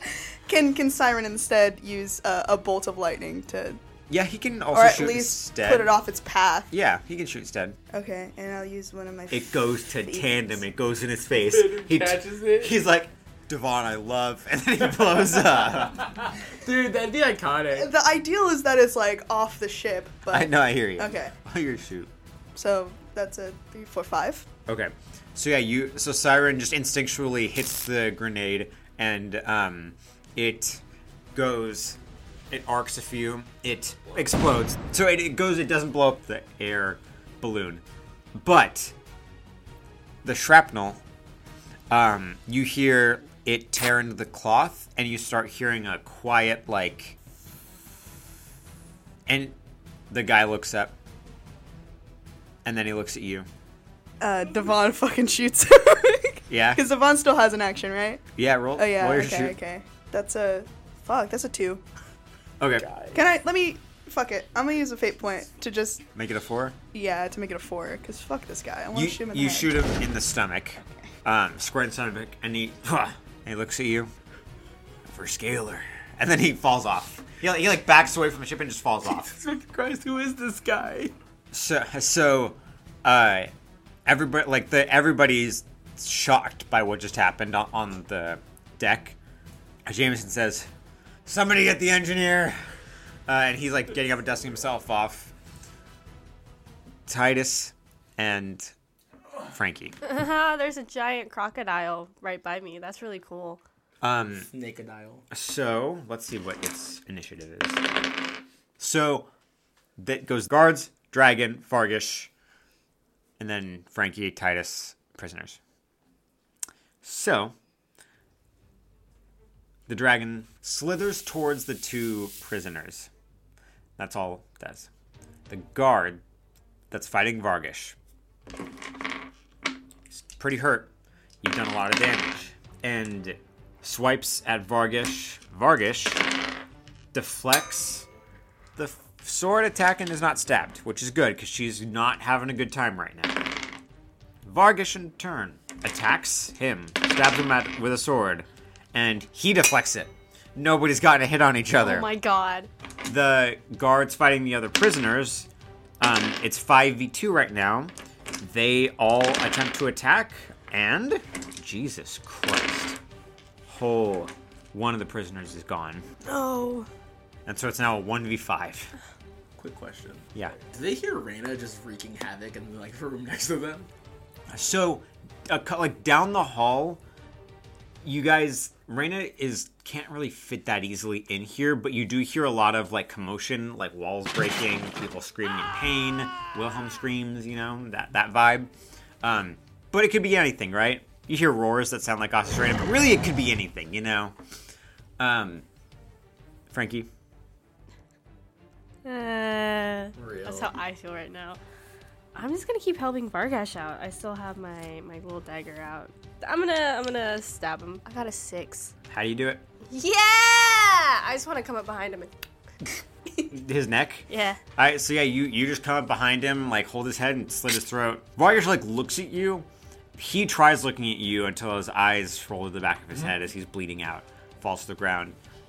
Can can Siren instead use a, a bolt of lightning to, Yeah, he can also or at shoot least instead. put it off its path? Yeah, he can shoot instead. Okay, and I'll use one of my. It goes to Please. tandem. It goes in his face. He t- catches it. He's like, Devon, I love, and then he blows up. Dude, that'd be iconic. The ideal is that it's like off the ship, but I know, I hear you. Okay. Oh, your shoot. so that's a three, four, five. Okay. So yeah, you so Siren just instinctually hits the grenade and um, it goes it arcs a few, it explodes. So it, it goes it doesn't blow up the air balloon. But the shrapnel um, you hear it tear into the cloth and you start hearing a quiet like and the guy looks up and then he looks at you. Uh, Devon fucking shoots him. Yeah. Because Devon still has an action, right? Yeah, roll. Oh yeah. roll your okay. shoot. Okay. That's a fuck. That's a two. Okay, Can I? Let me. Fuck it. I'm gonna use a fate point to just make it a four. yeah to make it a four. Cause fuck this guy. I want You, to shoot him. In you the head. shoot him in the stomach, um, square in the stomach, and he and he looks at you for scalar, and then he falls off. He, like- he like backs away from the ship and just falls off. Jesus Christ, who is this guy? So so, uh, everybody like the everybody's shocked by what just happened on, on the deck. Jameson says, "Somebody get the engineer," uh, and he's like getting up and dusting himself off. Titus and Frankie. Ah, there's a giant crocodile right by me. That's really cool. Oh Um, Naked Isle. So let's see what its initiative is. So that goes guards, dragon, Fargish, and then Frankie, Titus, prisoners. So the dragon slithers towards the two prisoners. That's all it does. The guard that's fighting Vargish. is pretty hurt. You've done a lot of damage. And swipes at Vargish. Vargish deflects the f- sword attack and is not stabbed, which is good because she's not having a good time right now. Vargish, in turn, attacks him, stabs him at, with a sword, and he deflects it. Nobody's gotten a hit on each other Oh my god. the guards fighting the other prisoners. Um, it's 5v2 right now. They all attempt to attack, and Jesus Christ. Whole one of the prisoners is gone. No. And so it's now a 1v5. Quick question. Yeah. Did they hear Reyna just wreaking havoc in like the room next to them? So, a, cou- like down the hall, you guys, Reyna is can't really fit that easily in here, but you do hear a lot of like commotion, like walls breaking, people screaming in pain, Wilhelm screams, you know that that vibe. Um, but it could be anything, right? You hear roars that sound like Austin's Reyna, but really it could be anything, you know. Um, Frankie, Uh, Real. that's how I feel right now. I'm just gonna keep helping Vargash out. I still have my my little dagger out. I'm gonna I'm gonna stab him. I got a six. how do you do it? Yeah! I just want to come up behind him and His neck. yeah. All right, so yeah, you you just come up behind him, like hold his head and slit his throat. Vargas like looks at you. He tries looking at you until his eyes roll to the back of Mm-hmm. his head as he's bleeding out, falls to the ground.